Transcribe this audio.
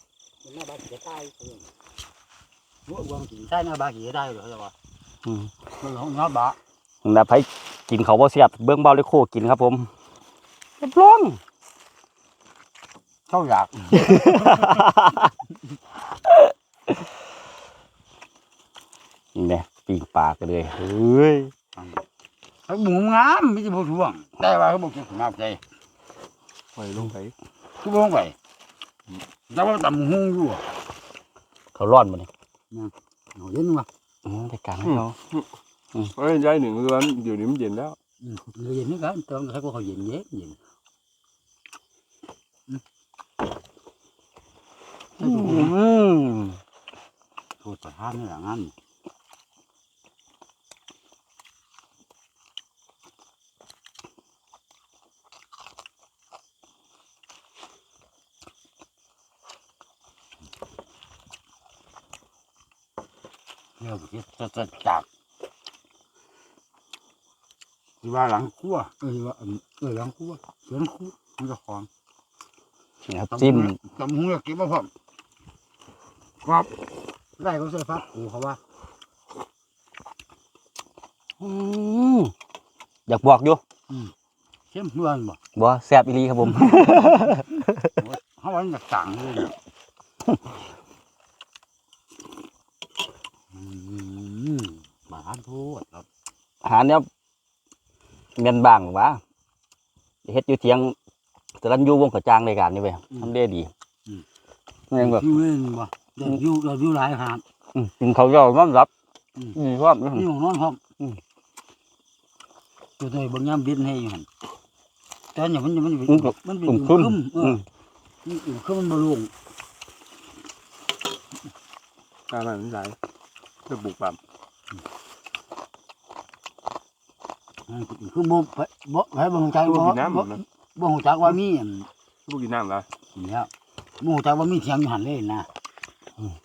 หน้าบาจะตายเองว่าวังกินใช่หน้าบากี่ได้เหรอใช่ปะอืมมันหลงหน้าบานะไผ กินเขาวบ่เสียบเบิ่งเบาเลยโคกินครับ ผมเรียบร้อยเขาอยากนี่แหละปิ้งปลากันเลยเฮ้ยเขาบุ้งงามไม่ใช่ผู้ช่วงแต่ว่าเขาบอกกินน้ำใจไปลงไปเขาบอกไปแต่ว่าตำหงอยู่เขาร้อนบ่นี่หนูเย็นวะอืมได้การให้เขา เฮ้ยใจหนึ่งเดือนเดี๋ยวนี้มันเย็นแล้วเย็นนี่กันตอนเขาก็เขาเย็นเย็นเย็นอืมโทษสถานนี่แหละงั้นเดี๋ยวจะจะจาก ที่ว่าหลังครัวเออว่าเออหลังครัวสวนครัวมันจะของนี่ครับจิ้มจำหัวเก็บมาพร้อมครับได้ก็ใส่ฟักกูเขาว่าอืมอยากบอกอยู่เข้มเมื่อนบ่บ่แซ่บอีหลีครับผมเขาว่าอยากต่างเลยเนี่ยอืมบานโทษครับอาหารเนี้ย เมียนบางหรอวะเฮ็ดอยู่เทียงแต่ลันอยูวงกระจางในการนี่เว้ยทำได้ดีนี่ยังแบบอยู่เล่นบ่เดี๋ยวอยู่เราอยู่หลายหาดอืมกินเขาวเยอะมันรับอืมดีชอบนี่ของนอนห้องอืมตัวตัวบางยามบินให้อยู่หันแต่เนี่ยมันมันอืมมันเป็นอุ่มอึขึ้นมเออือมนี่อึมขึ้นมันบลงตามันไหลเพื่อบุกปั๊ม คือบ่ไปบ่ไปบ่ฮู้จักบุบ่กกินน้ำบ่นะบ่ฮู้จักว่ามีอันบุกกินน้ำละนี่แล้วบ่ฮู้จักว่ามีเถียงอยู่หั่นเลยนะ